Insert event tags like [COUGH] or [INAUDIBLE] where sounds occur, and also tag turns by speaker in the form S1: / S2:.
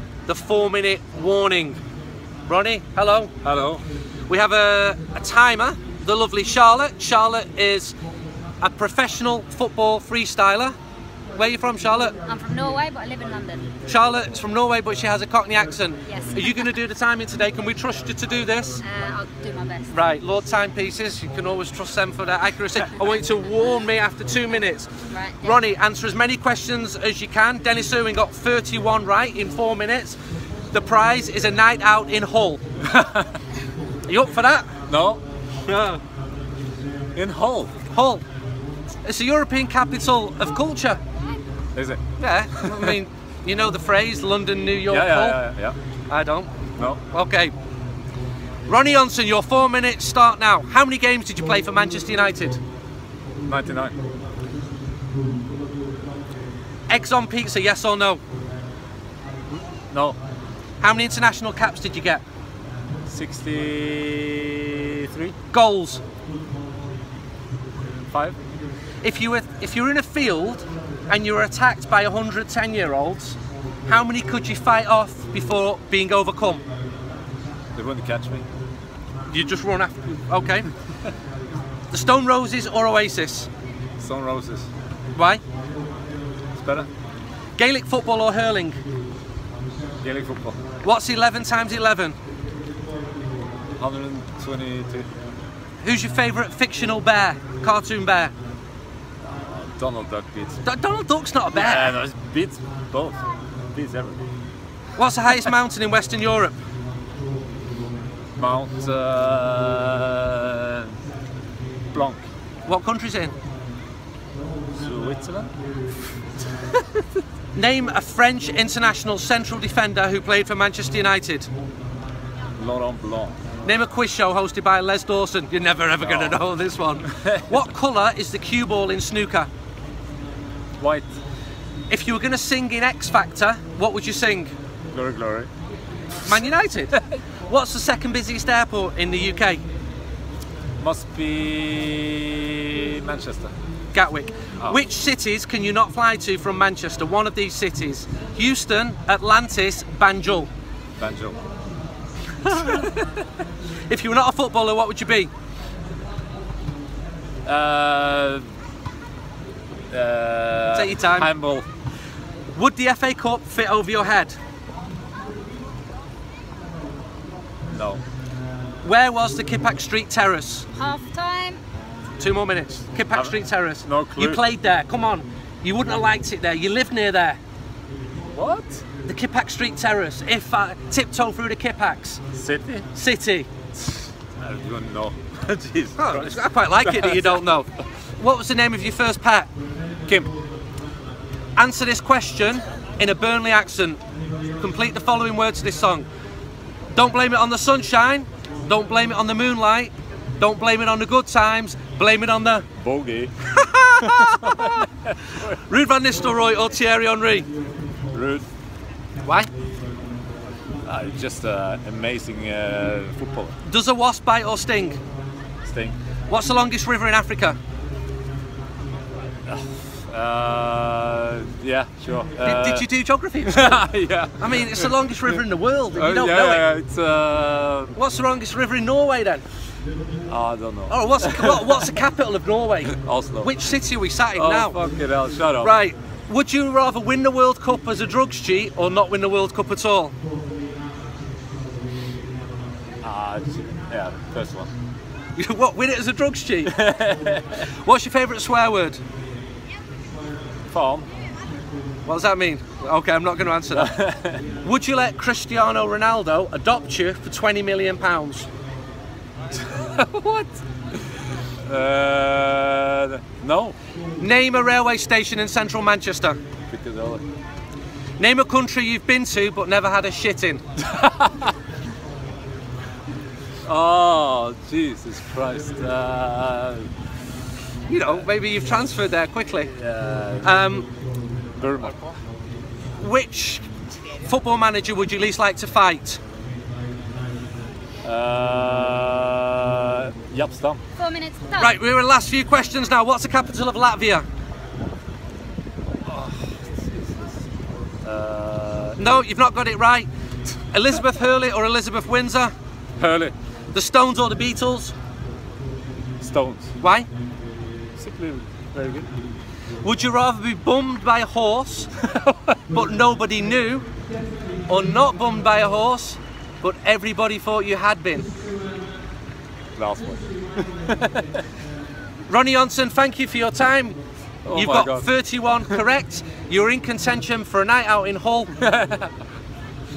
S1: the four minute warning. Ronnie, hello.
S2: Hello.
S1: We have a, a timer, the lovely Charlotte. Charlotte is a professional football freestyler. Where are you from, Charlotte?
S3: I'm from Norway, but I live in London.
S1: Charlotte's from Norway, but she has a Cockney accent.
S3: Yes.
S1: Are you going to do the timing today? Can we trust you to do this?
S3: Uh, I'll do my best.
S1: Right, Lorus Timepieces, you can always trust them for their accuracy. I want you to warn me after two minutes.
S3: Right. yeah.
S1: Ronny, answer as many questions as you can. Dennis Irwin got 31 right in four minutes. The prize is a night out in Hull. Are [LAUGHS] you up for that?
S2: No.
S1: Yeah. [LAUGHS]
S2: In Hull.
S1: Hull. It's the European capital of culture.
S2: Is it?
S1: Yeah, I mean, you know the phrase London, New York,
S2: Yeah, yeah, yeah, yeah.
S1: I don't.
S2: No.
S1: Okay. Ronnie Johnsen, your four minutes start now. How many games did you play for Manchester United?
S2: 99.
S1: Eggs on pizza, yes or no?
S2: No.
S1: How many international caps did you get?
S2: 63.
S1: Goals.
S2: 5.
S1: If you were if you were in a field and you were attacked by 110 year olds, how many could you fight off before being overcome?
S2: They wouldn't catch me.
S1: You just run after. Okay. [LAUGHS] the Stone Roses or Oasis?
S2: Stone Roses.
S1: Why?
S2: It's better.
S1: Gaelic football or hurling?
S2: Gaelic football.
S1: What's 11 times 11?
S2: 122.
S1: Who's your favourite fictional bear? Cartoon bear?
S2: Donald Duck beats.
S1: D- Donald Duck's not a bear.
S2: Yeah, no, it beats both. Beats everything.
S1: What's the highest mountain in Western Europe?
S2: Mount uh, Blanc.
S1: What country's it in?
S2: Switzerland. [LAUGHS]
S1: Name a French international central defender who played for Manchester United.
S2: Laurent Blanc.
S1: Name a quiz show hosted by Les Dawson. You're never ever going to know this one. [LAUGHS] what colour is the cue ball in snooker?
S2: White.
S1: If you were going to sing in X Factor, what would you sing?
S2: Glory, glory.
S1: Man United. [LAUGHS] What's the second busiest airport in the UK?
S2: Must be Manchester.
S1: Gatwick.
S2: Oh.
S1: Which cities can you not fly to from Manchester? One of these cities. Houston, Atlantis, Banjul.
S2: Banjul. [LAUGHS]
S1: If you were not a footballer, what would you be?
S2: Uh, uh,
S1: Take your time.
S2: Handball.
S1: Would the FA Cup fit over your head?
S2: No.
S1: Where was the Kippax Street Terrace?
S3: Half time.
S1: Two more minutes.
S2: Kippax
S1: Street Terrace.
S2: no clue.
S1: You played there. Come on. You wouldn't have liked it there. You lived near there.
S2: What?
S1: The Kippax Street Terrace. If I tiptoe through the Kippax.
S2: City?
S1: City.
S2: I don't know. [LAUGHS] Jesus
S1: Oh, I quite like it that you don't know. [LAUGHS] What was the name of your first pet?
S2: Kim.
S1: Answer this question in a Burnley accent. Complete the following words to this song. Don't blame it on the sunshine. Don't blame it on the moonlight. Don't blame it on the good times. Blame it on the
S2: Bogey. [LAUGHS]
S1: Ruud van Nistelrooy or Thierry Henry.
S2: Ruud.
S1: Why?
S2: Uh, just uh, amazing uh, footballer.
S1: Does a wasp bite or sting?
S2: Sting.
S1: What's the longest river in Africa?
S2: Uh, yeah, sure.
S1: Did,
S2: Uh,
S1: did you do geography? [LAUGHS]
S2: yeah.
S1: I mean, it's the longest river in the world, and you
S2: Uh,
S1: don't
S2: yeah,
S1: know it.
S2: yeah, it's. Uh,
S1: What's the longest river in Norway then?
S2: I don't know.
S1: Oh, what's what, what's the [LAUGHS] capital of Norway?
S2: Oslo.
S1: Which city are we sat in
S2: Oh,
S1: now?
S2: fucking hell, shut up.
S1: Right. Would you rather win the World Cup as a drugs cheat or not win the World Cup at all?
S2: Ah, yeah, first one. [LAUGHS]
S1: what, win it as a drugs cheat? What's your favourite swear word?
S2: Farm.
S1: What does that mean? Okay, I'm not going to answer that. [LAUGHS] Would you let Cristiano Ronaldo adopt you for 20 million pounds? [LAUGHS]
S2: what? Uh, no.
S1: Name a railway station in central Manchester.
S2: Piccadilly.
S1: Name a country you've been to but never had a shit in. [LAUGHS]
S2: Oh, Jesus Christ. Uh,
S1: You know, maybe you've transferred there quickly.
S2: yeah,
S1: Um,
S2: Burma.
S1: which football manager would you least like to fight?
S2: Uh, Jaap Stam.
S3: Four minutes. Done.
S1: Right, we're in the last few questions now. What's the capital of Latvia?
S2: Uh,
S1: No, you've not got it right. Elizabeth Hurley or Elizabeth Windsor?
S2: Hurley.
S1: The Stones or the Beatles?
S2: Stones.
S1: Why?
S2: Very good.
S1: Would you rather be bummed by a horse, [LAUGHS] but nobody knew, or not bummed by a horse, but everybody thought you had been?
S2: Last one. [LAUGHS]
S1: Ronnie Johnsen, thank you for your time.
S2: Oh
S1: You've got
S2: God.
S1: 31 [LAUGHS] correct. You're in contention for a night out in Hull.